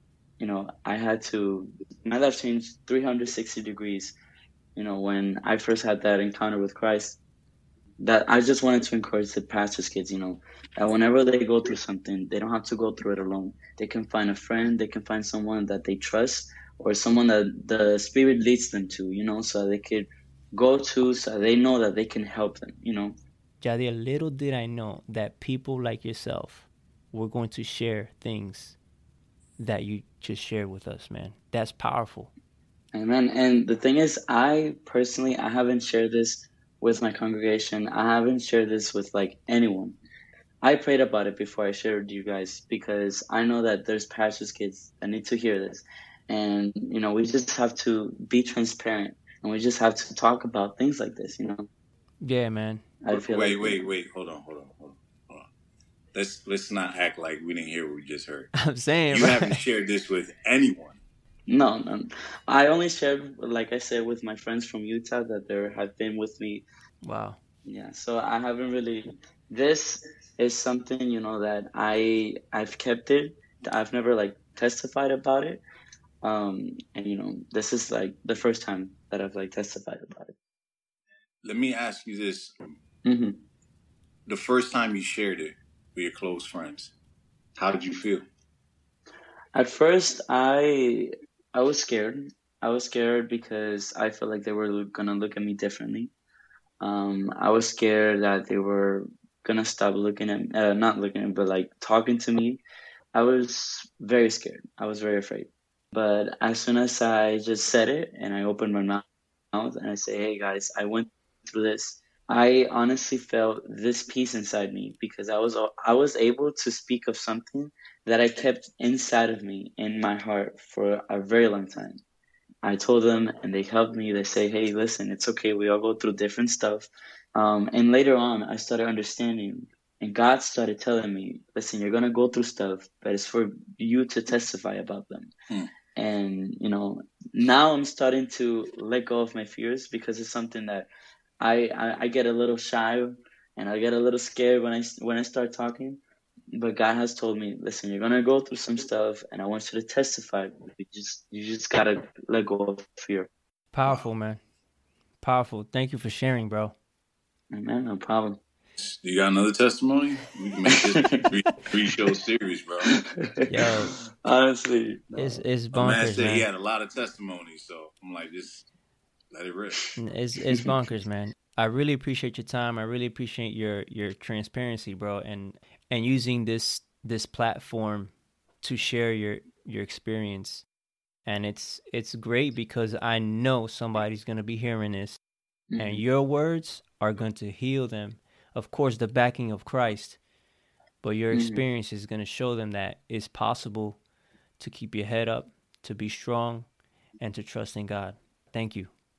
you know, I had to, my life changed 360 degrees you know, when I first had that encounter with Christ, that I just wanted to encourage the pastors' kids, you know, that whenever they go through something, they don't have to go through it alone. They can find a friend, they can find someone that they trust, or someone that the Spirit leads them to, you know, so they could go to, so they know that they can help them, you know. Jadiel, little did I know that people like yourself were going to share things that you just shared with us, man. That's powerful. Amen. And the thing is, I personally, I haven't shared this with my congregation. I haven't shared this with like anyone. I prayed about it before I shared with you guys because I know that there's pastors' kids that need to hear this. And, you know, we just have to be transparent and we just have to talk about things like this, you know. Yeah, man. I feel Wait, like wait, wait. Hold on, hold on, hold on, hold on. Let's let's not act like we didn't hear what we just heard. I'm saying, You bro. haven't shared this with anyone. No, no. I only shared, like I said, with my friends from Utah that there have been with me. wow. Yeah, so I haven't really. This is something you know that I I've kept it. I've never like testified about it. Um, and you know, this is like the first time that I've like testified about it. Let me ask you this: hmm the first time you shared it with your close friends, how did you feel? At first, I I was scared. I was scared because I felt like they were gonna look at me differently. Um, I was scared that they were gonna stop looking at, uh, not looking at, but like talking to me. I was very scared. I was very afraid. But as soon as I just said it and I opened my mouth and I say, "Hey guys, I went through this," I honestly felt this peace inside me because I was I was able to speak of something that I kept inside of me in my heart for a very long time. I told them and they helped me. They say, hey, listen, it's okay. We all go through different stuff. Um, and later on, I started understanding and God started telling me, listen, you're going to go through stuff, but it's for you to testify about them. Hmm. And, you know, now I'm starting to let go of my fears because it's something that I, I, I get a little shy and I get a little scared when I, when I start talking but God has told me, listen, you're gonna go through some stuff, and I want you to testify. You just, you just gotta let go of fear. Powerful, man. Powerful. Thank you for sharing, bro. Amen. No problem. You got another testimony? We can make this a three, three show series, bro. Yo. honestly, no. It's it's A man bonkers, said he had a lot of testimonies, so I'm like, just let it rip. It's it's bonkers, man. I really appreciate your time. I really appreciate your your transparency, bro, and and using this this platform to share your your experience. And it's it's great because I know somebody's gonna be hearing this, and Mhm. your words are going to heal them. Of course, the backing of Christ, but your Mhm. experience is going to show them that it's possible to keep your head up, to be strong, and to trust in God. Thank you.